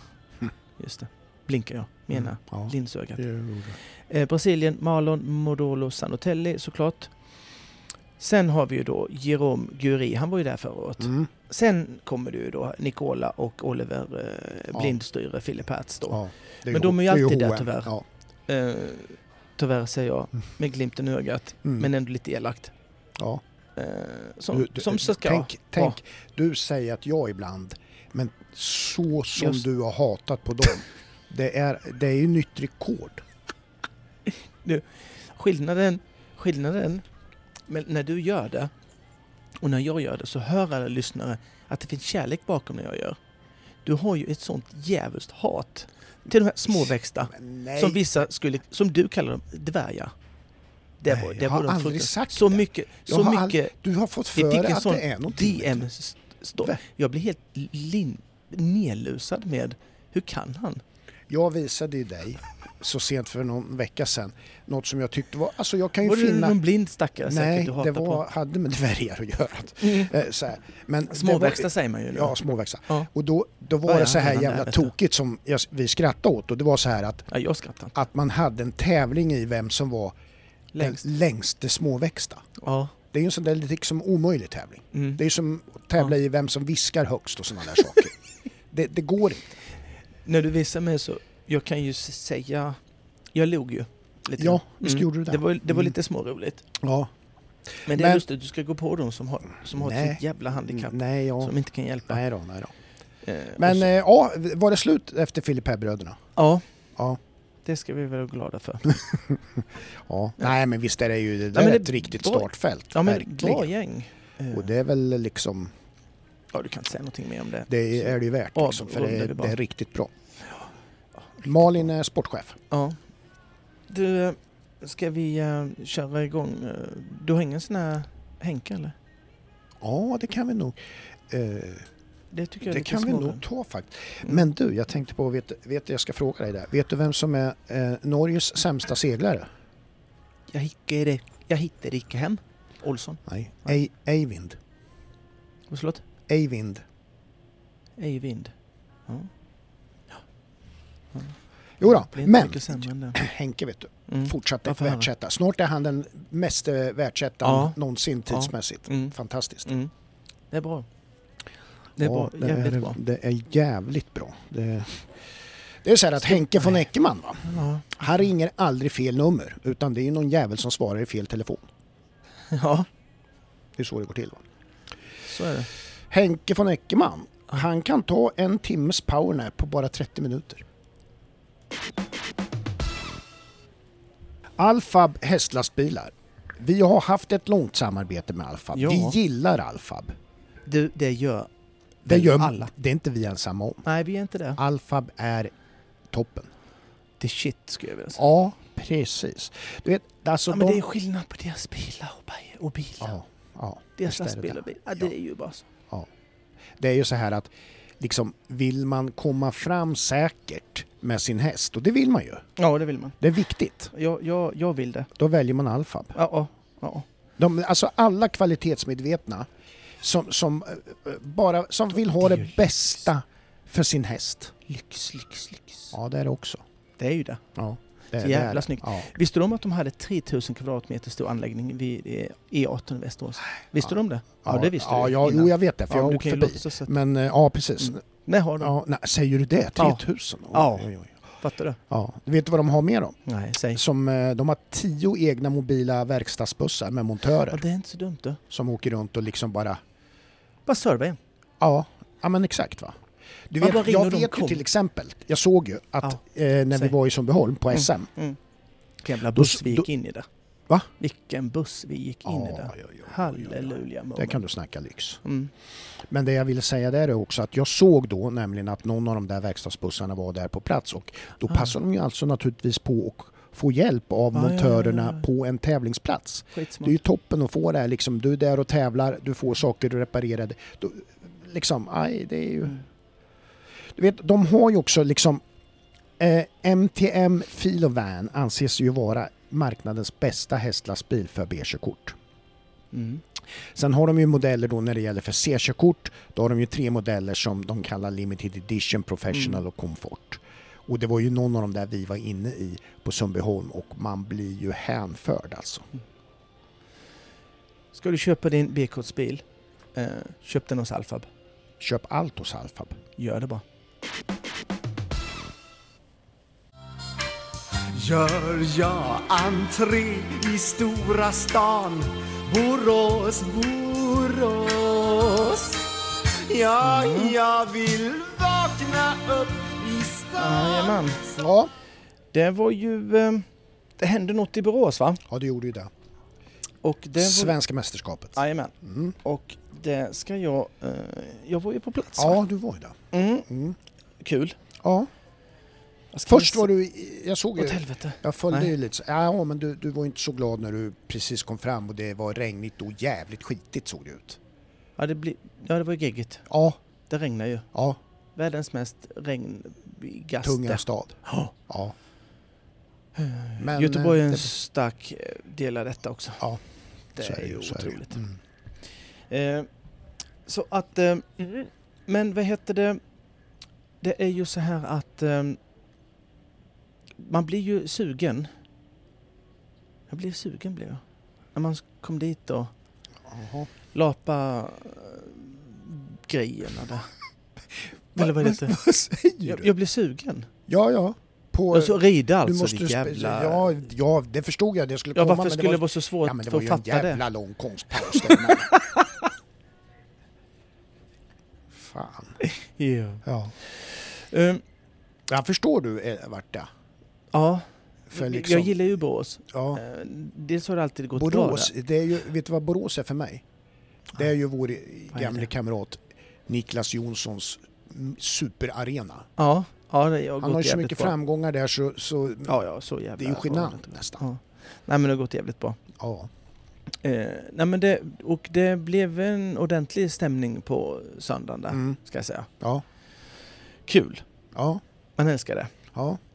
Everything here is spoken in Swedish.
Just det. Blinkar jag. Menar. Mm. Ja. Linsögat. Det gjorde det. Eh, Brasilien, Marlon Modolo Sanotelli såklart. Sen har vi ju då Jerome Guri, han var ju där förra året. Mm. Sen kommer det ju då Nicola och Oliver eh, Ja. Blindstyre, Philip Hertz då. Ja. Det Men de är ju det alltid där, H&M. tyvärr. Ja. Eh, tyvärr säger jag, Mm. med glimten i ögat, Mm. men ändå lite elakt. ja. Eh, som Du- du- som så ska Tänk, tänk du säger att jag ibland, men så som Just. du har hatat på dem. Det är, det är ju nytt rekord. Skillnaden, skillnaden men när du gör det och när jag gör det så hör alla lyssnare att det finns kärlek bakom det jag gör. Du har ju ett sånt djävulskt hat till de här småväxta Men nej. som vissa skulle, som du kallar dem, dvärgar. Det Nej, var, det jag har var de aldrig fruktansvärt- sagt så det. mycket, Jag så har ald- mycket. Du har fått Vi fick för en att sån det är någonting. DM står. Va? Jag blir helt lin, nedlusad med hur kan han? Jag visade ju dig så sent för någon vecka sedan något som jag tyckte var, alltså jag kan ju Var det finna någon blind stackare säkert Nej, du hatar det var, hade med dvärgar att göra. Eh, Så här. Men det på? var- Småväxta säger man ju nu. Ja, småväxta. Ja. Och då, då var Börjar det så här redan där, jävla vet du. tokigt som jag, vi skrattade åt och det var så här att, Ja, jag skrattar inte. att man hade en tävling i vem som var Längst. den längste småväxta. Ja. Det är ju en sån där lite liksom omöjlig tävling. Mm. Det är ju som att tävla i vem som viskar högst och sådana där saker. det, det går inte. När du visar mig så, jag kan ju s- säga, jag log ju. Lite. Ja, visst gjorde du det. Det var, det var Mm. lite småroligt. Ja, Men det är Men- lustigt, du ska gå på dem som har, som har ett Nej. Mm, sånt jävla handikapp nej, ja. som inte kan hjälpa. nej då, nej då. Eh, och Men så, eh, ja, var det slut efter Filip bröderna ja, Ja. det ska vi vara glada för. Ja. Nej men visst är det ju det där men är det- ett riktigt bra- startfält. Ja men verkligen. bra gäng. Eh, Och det är väl liksom, Ja du kan inte säga någonting mer om det. det Så- är det ju värt liksom, för det Avrundar är, vi bara. det är riktigt bra. Malin är sportchef. Ja. Du, eh, ska vi eh, köra igång? eh, Du har ingen sån här Henke eller? Ja det kan vi nog. Eh, Det tycker jag är det lite kan vi småroligt. nog ta faktiskt. Mm. Men du, jag tänkte på, vet, vet jag ska fråga dig där. Vet du vem som är eh, Norges sämsta seglare? Jag hittar det. Jag hittar icke hem. Olsson. Nej. Nej. Ei- Eivind. Och slått? Eivind. Ej vind. Ja. Jo då, Blir inte men mycket sämre än det. Henke vet du, Mm. fortsatte Varför han? världsetta. Snart är han den mest eh, världsettan Ja. någonsin Ja. tidsmässigt. Mm. Fantastiskt. Mm. Det är bra. Det är Ja, bra. Jävligt är, bra. Det är jävligt bra. Det, det är så här att Henke von Eckermann, va? Ja. han ringer aldrig fel nummer utan det är ju någon jävel som svarar i fel telefon. ja, Det är så det går till. Va? så är det. Henke von Eckermann, han kan ta en timmes powernap på bara 30 minuter. Alfab hästlastbilar. Vi har haft ett långt samarbete med Alfab. Ja. Vi gillar Alfab. Du, det gör Det, väl gör, alla. det är inte vi ensamma om. Nej, vi är inte det. Alfab är toppen. Det är shit skulle jag vilja säga. Ja, precis. Du vet, alltså Ja, men de... det är skillnad på deras bilar och, bi- och bilar. ja, ja, deras visst är det lastbilar och bilar. Ja, det Ja. är ju bara så. det är ju så här att liksom, vill man komma fram säkert med sin häst, och det vill man ju, Ja, det vill man. det är viktigt, Jag, jag, jag vill det. då väljer man Alfab. Ja, ja, ja. De, alltså alla kvalitetsmedvetna som, som, eh, bara, som vill ha det bästa för sin häst. Lyx, lyx, lyx. Ja, det är det också. Det är ju det. Ja, det, Så det är jävla det. snyggt. Ja. Visste du om att de hade 3000 kvadratmeter stor anläggning vid eh, E18 i Västerås? Visste Ja. du om det? Ja, det visste ja, du ja, innan. Jo, jag vet det, för Ja, jag men har du åkt kan ju förbi. låtsas att- Men eh, ja, precis. Mm. Nej, har de. Ja, nej, säger du det? Ja. 3000? Ja. Oj, oj, oj. Fattar du? ja. Du vet vad de har med dem? Nej, säg. Som, eh, de har tio egna mobila verkstadsbussar med Ja, montörer det är inte så dumt du. som åker runt och liksom bara... Bara serva igen. Ja, ja men exakt va. Du Man bara vet, ringer och jag de vet ju kom. till exempel, jag såg ju att eh, när säg. vi var i Sundbyholm på SM, Mm. Vilken jävla Då s- buss vi gick då- in i där. Va? Vilken buss vi gick in i Ja, där. ja, ja, ja, ja. Halleluja Där moment. kan du snacka lyx. Mm. Men det jag ville säga där är också att jag såg då nämligen att någon av de där verkstadsbussarna var där på plats och då Ah. passar de ju alltså naturligtvis på att få hjälp av Ah, ja, ja, montörerna ja, ja. på en tävlingsplats. Det är Skitsmart. ju toppen att få det här liksom, du är där och tävlar, du får saker reparerade. Då, liksom, aj, det är ju... Mm. Du vet, de har ju också liksom eh, MTM Filovan anses ju vara marknadens bästa hästlastbil för B-körkort. Mm. Sen har de ju modeller då när det gäller för C-körkort. Då har de ju tre modeller som de kallar Limited Edition, Professional och Comfort. Och det var ju någon av de där vi var inne i på Sundbyholm och man blir ju hänförd alltså. Ska du köpa din B-kortsbil, eh, köp den hos Alfab. Köp allt hos Alfab. Gör det bara. Gör jag entré i stora stan Borås, Borås Ja, jag vill vakna upp i stan Jajamän. Ja, Det var ju... Eh, det hände något i Borås va? ja det gjorde ju det. Och det var... Svenska mästerskapet. Jajamän. Mm. Och det ska jag... Eh, jag var ju på plats va? Ja, du var ju det. Mm. Mm. Kul. Ja. Jag ska Först väl var du, i- jag såg se- ju, Åt helvete. jag följde Nej. ju lite, så- ja men du, du var ju inte så glad när du precis kom fram och det var regnigt och jävligt skitigt såg det ut. Ja det, blir... ja, det var ju geggigt. Ja, Det regnar ju. ja, Världens mest regngaste. tunga stad. Ja. Ja. Men, Göteborg är eh, en det- stark eh, del av detta också. Ja, Det så är ju så otroligt. Mm. Eh, så att, eh, men vad heter det? Det är ju så här att eh, man blir ju sugen. Jag blev sugen blev jag. När man kom dit och Jaha. lapa eh, grejerna där. Eller vad vad, är det? vad säger Jag, du? jag blev sugen. Ja, ja. På, Och så rida du alltså, måste vilket spe- jävla... ja, ja, det förstod jag. Det skulle Ja, komma. varför skulle det vara så svårt ja, men det var att ju en fatta jävla det? lång konstpaus där emellan. Fan. Ja. Ja. Ehm, Jag förstår du eh, vart det. ja, För jag- liksom, jag gillar ju Borås. ja, Eh, Dels har det alltid gått bra Borås, där. det är ju, vet du vad Borås är för mig? Det är ju vår det? gamle kamrat Niklas Jonssons mm, superarena. Ja, ja det har Han har gått ju så jävligt mycket bra. framgångar där så, så Ja, ja, så jävla det är ju bra. genant nästan. Ja. Nej men det har gått jävligt bra. Ja. Eh, nej, men det, och det blev en ordentlig stämning på söndagen där, Mm. ska jag säga. Ja. Kul, Ja. man älskar det. ja. Eh.